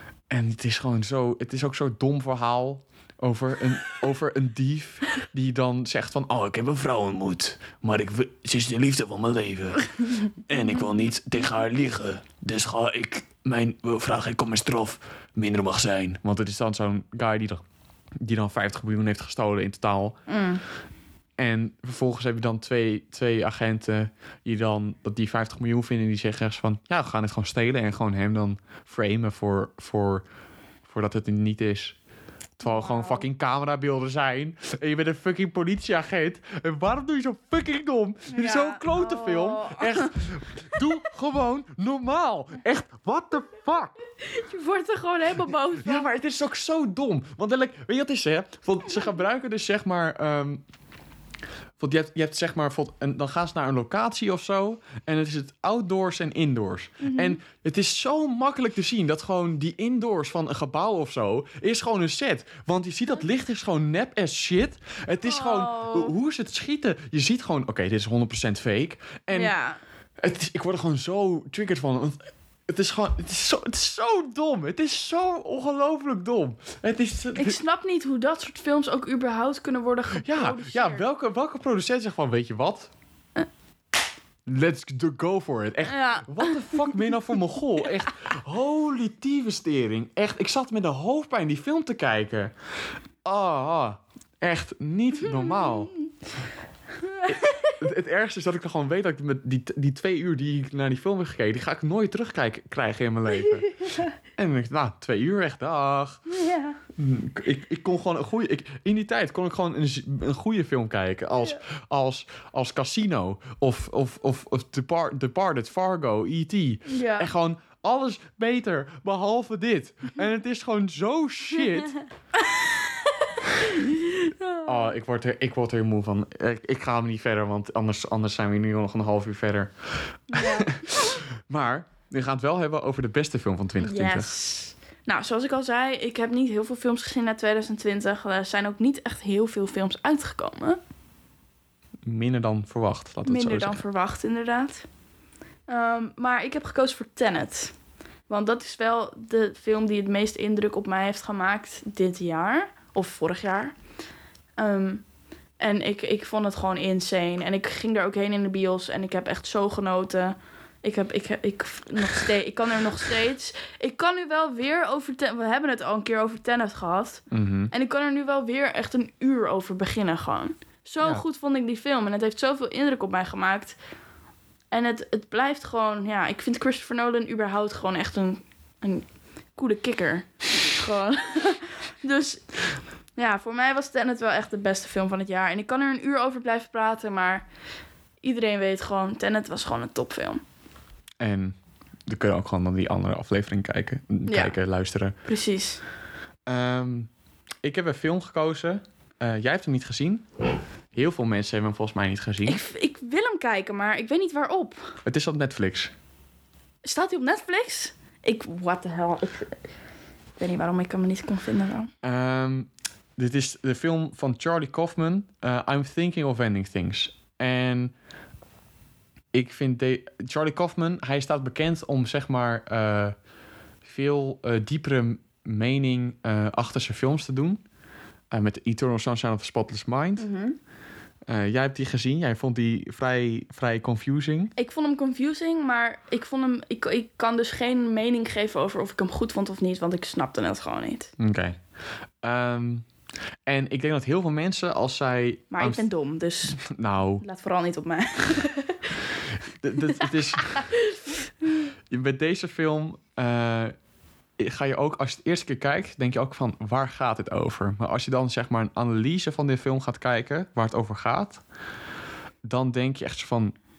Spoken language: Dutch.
en het is gewoon zo... Het is ook zo'n dom verhaal... Over een, over een dief die dan zegt van... Oh, ik heb een vrouw ontmoet. Maar ik, ze is de liefde van mijn leven. En ik wil niet tegen haar liegen. Dus ga ik... Mijn, vraag ik om mijn straf minder mag zijn. Want het is dan zo'n guy die dan, die dan 50 miljoen heeft gestolen in totaal. Mm. En vervolgens heb je dan twee, twee agenten die dan dat die 50 miljoen vinden. Die zeggen van ja, we gaan het gewoon stelen. En gewoon hem dan framen voor, voor, voordat het er niet is. Terwijl er gewoon fucking camerabeelden zijn. En je bent een fucking politieagent. En waarom doe je zo fucking dom? Dit is zo'n klote film. Oh. Echt, doe gewoon normaal. Echt, what the fuck? Je wordt er gewoon helemaal boos van. Ja, maar het is ook zo dom. Want weet je wat is, hè? Want ze gebruiken dus zeg maar... ehm, want je hebt, je hebt zeg maar... En dan gaan ze naar een locatie of zo. En het is het outdoors en indoors. En het is zo makkelijk te zien dat gewoon die indoors van een gebouw of zo... is gewoon een set. Want je ziet dat licht is gewoon nep as shit. Het is Oh. gewoon... Hoe is het schieten? Je ziet gewoon... Oké, dit is 100% fake. En Ja. het ik word er gewoon zo triggered van. Want het is gewoon... Het is zo, het is zo dom. Het is zo ongelooflijk dom. Het is... Ik snap niet hoe dat soort films ook überhaupt kunnen worden ja, geproduceerd. ja welke, welke producent zegt van... Weet je wat? Let's do- go for it. Echt, Ja. wat de fuck ben je nou voor mijn goal? Echt, holy tyfustering. Echt, ik zat met de hoofdpijn die film te kijken. Ah, ah. echt niet normaal. het, het ergste is dat ik er gewoon weet dat ik met die, die twee uur die ik naar die film heb gekeken, die ga ik nooit terugkijken krijgen in mijn leven. En dan denk ik, nou, twee uur echt, dag. Ja. Ik, ik kon gewoon een goede. Ik, in die tijd kon ik gewoon een, goede film kijken. Als, als, als Casino. Of, of, of, of Depart, Departed, Fargo, E.T. Ja. En gewoon alles beter. Behalve dit. En het is gewoon zo shit. Oh, ik word er, ik word er moe van. Ik, ik ga hem niet verder, want anders, anders zijn we nu nog een half uur verder. Ja. Maar we gaan het wel hebben over de beste film van 2020. Yes. Nou, zoals ik al zei, ik heb niet heel veel films gezien na 2020. Er zijn ook niet echt heel veel films uitgekomen. Minder dan verwacht, laten we Minder het zo dan zeggen. verwacht, inderdaad. Ehm, maar ik heb gekozen voor Tenet. Want dat is wel de film die het meest indruk op mij heeft gemaakt dit jaar. Of vorig jaar. Ehm, en ik, ik vond het gewoon insane. En ik ging er ook heen in de bios en ik heb echt zo genoten. Ik, heb, ik, heb, ik, nog steeds, ik kan er nog steeds... Ik kan nu wel weer over... Ten- We hebben het al een keer over Tenet gehad. Mhm. En ik kan er nu wel weer echt een uur over beginnen gewoon. Zo Ja. goed vond ik die film. En het heeft zoveel indruk op mij gemaakt. En het, het blijft gewoon... Ja, ik vind Christopher Nolan überhaupt gewoon echt een, een coole kikker. Gewoon. dus ja, voor mij was Tenet wel echt de beste film van het jaar. En ik kan er een uur over blijven praten, maar... Iedereen weet gewoon, Tenet was gewoon een topfilm. En we kunnen ook gewoon naar die andere aflevering kijken, Ja. kijken luisteren. Precies. Ehm, ik heb een film gekozen. Eh, jij hebt hem niet gezien. Heel veel mensen hebben hem volgens mij niet gezien. Ik, ik wil hem kijken, maar ik weet niet waarop. Het is op Netflix. Staat hij op Netflix? Ik, what the hell. Ik weet niet waarom ik hem niet kon vinden dan. Ehm, dit is de film van Charlie Kaufman. eh, I'm Thinking of Ending Things. En ik vind de, Charlie Kaufman, hij staat bekend om zeg maar eh, veel eh, diepere mening eh, achter zijn films te doen. Eh, met Eternal Sunshine of the Spotless Mind. Eh, jij hebt die gezien. Jij vond die vrij, vrij confusing. Ik vond hem confusing, maar ik, vond hem, ik, ik kan dus geen mening geven over of ik hem goed vond of niet, want ik snapte het gewoon niet. Oké. Ehm, en ik denk dat heel veel mensen, als zij... Maar ik ben dom, dus Nou, laat vooral niet op mij. het is... Met deze film eh, ga je ook, als je het eerste keer kijkt, denk je ook van, waar gaat het over? Maar als je dan zeg maar een analyse van dit film gaat kijken, waar het over gaat, dan denk je echt van,